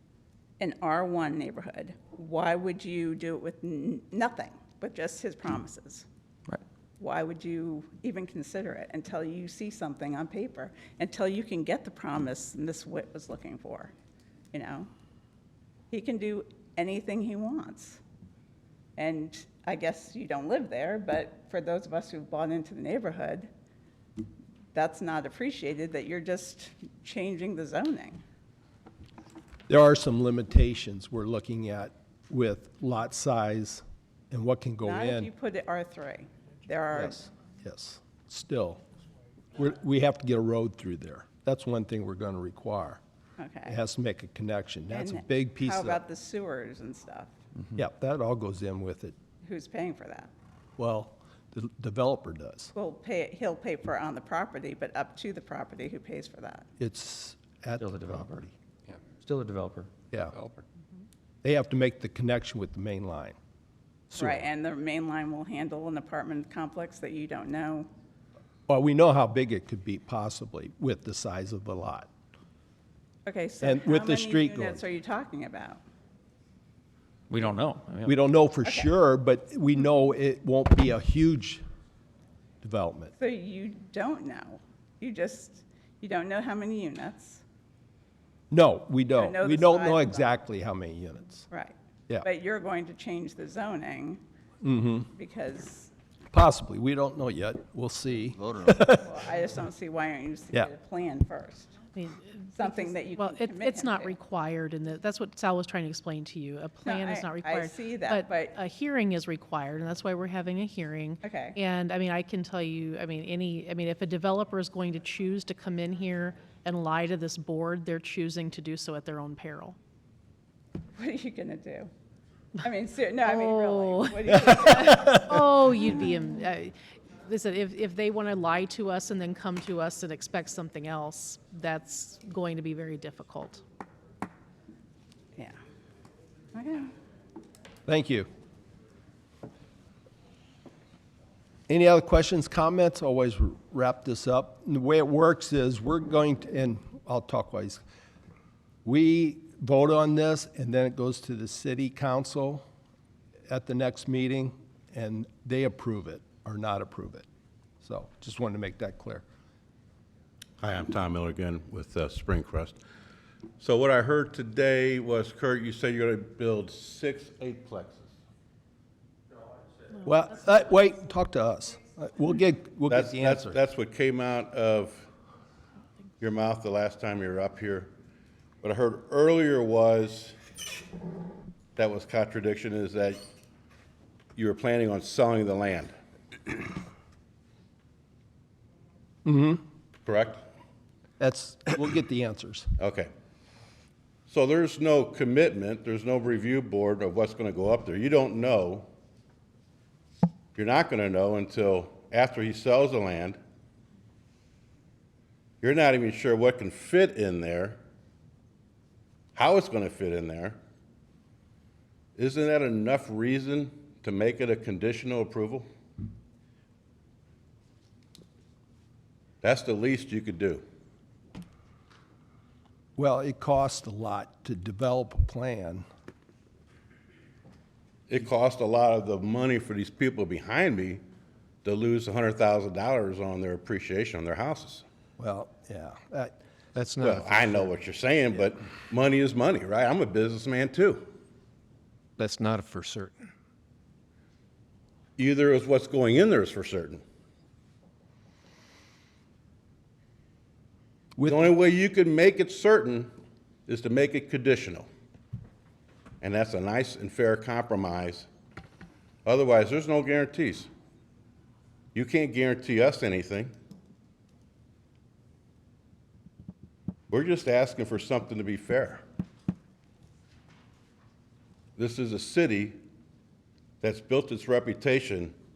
an R1 neighborhood, why would you do it with n- nothing but just his promises? Right. Why would you even consider it until you see something on paper, until you can get the promise Ms. Witt was looking for, you know? He can do anything he wants. And I guess you don't live there, but for those of us who've bought into the neighborhood, that's not appreciated, that you're just changing the zoning. There are some limitations we're looking at with lot size and what can go Not if you in. put it R3. There are, Yes, yes, still. We're, we have to get a road through there. That's one thing we're gonna require. It okay. has to make a connection. That's a And big piece How of, about the sewers and stuff? yep, that all goes in with it. Who's paying for that? Well, the developer does. Well, pay, he'll pay for it on the property, but up to the property, who pays for that? It's at Still the the developer. property. Still a developer. Yeah. They have to make the connection with the main line. sewer. Right, and the main line will handle an apartment complex that you don't know? Well, we know how big it could be possibly with the size of the lot. Okay, so And how with the many street units going. are you talking about? We don't know. I mean, We don't know for sure, but we know it won't be a huge development. So you don't know. You just, you don't know how many units, No, we don't. know We the don't size know of them. exactly how many units. right? Yeah. Mm-hmm. But you're going to change the zoning. Because, Possibly, we don't know yet. We'll see. well, I just don't see why aren't you just to get Yeah. a plan first? I mean, Something that you Well, can it, commit it's him not to. required, and that- that's what Sal was trying to explain to you. A plan I- is I not required. see that, but- A hearing is required, and that's why we're having a hearing. Okay. And, I mean, I can tell you, I mean, any, I mean, if a developer is going to choose to come in here and lie to this board, they're choosing to do so at their own peril. What are you gonna do? I mean, ser- no, I mean, Oh. really. What are you gonna Oh, you'd be, in- uh, listen, if, if they want to lie to us and then come to us and expect something else, that's going to be very difficult. do? Yeah. Okay. Thank you. Any other questions, comments? Always wrap this up. And the way it works is we're going to, and I'll talk wise. We vote on this and then it goes to the city council at the next meeting and they approve it or not approve it. So just wanted to make that clear. Hi, I'm Tom Miller again with uh, Springcrest. So what I heard today was Kurt, you said you're going to build six eightplexes. Well, uh, wait, talk to us. Uh, We'll get, we'll That's, get the that's, answer. that's what came out of your mouth the last time you were up here. What I heard earlier was, that was contradiction, is that you were planning on selling the land. Mm-hmm. Mm-hmm. Correct? That's, we'll get the answers. Okay. So there's no commitment, there's no review board of what's gonna go up there. You don't know. You're not gonna know until after he sells the land. You're not even sure what can fit in there, how it's gonna fit in there. Isn't that enough reason to make it a conditional approval? That's the least you could do. Well, it costs a lot to develop a plan. it cost a lot of the money for these people behind me to lose $100,000 on their appreciation on their houses. Well, yeah, that, That's Well, not, I know what you're saying, but money is money, right? I'm a businessman too. that's not for certain. Either is what's going in there is for certain. The With- only way you can make it certain is to make it conditional. And that's a nice and fair compromise. Otherwise, there's no guarantees. You can't guarantee us anything. We're just asking for something to be fair. This is a city that's built its reputation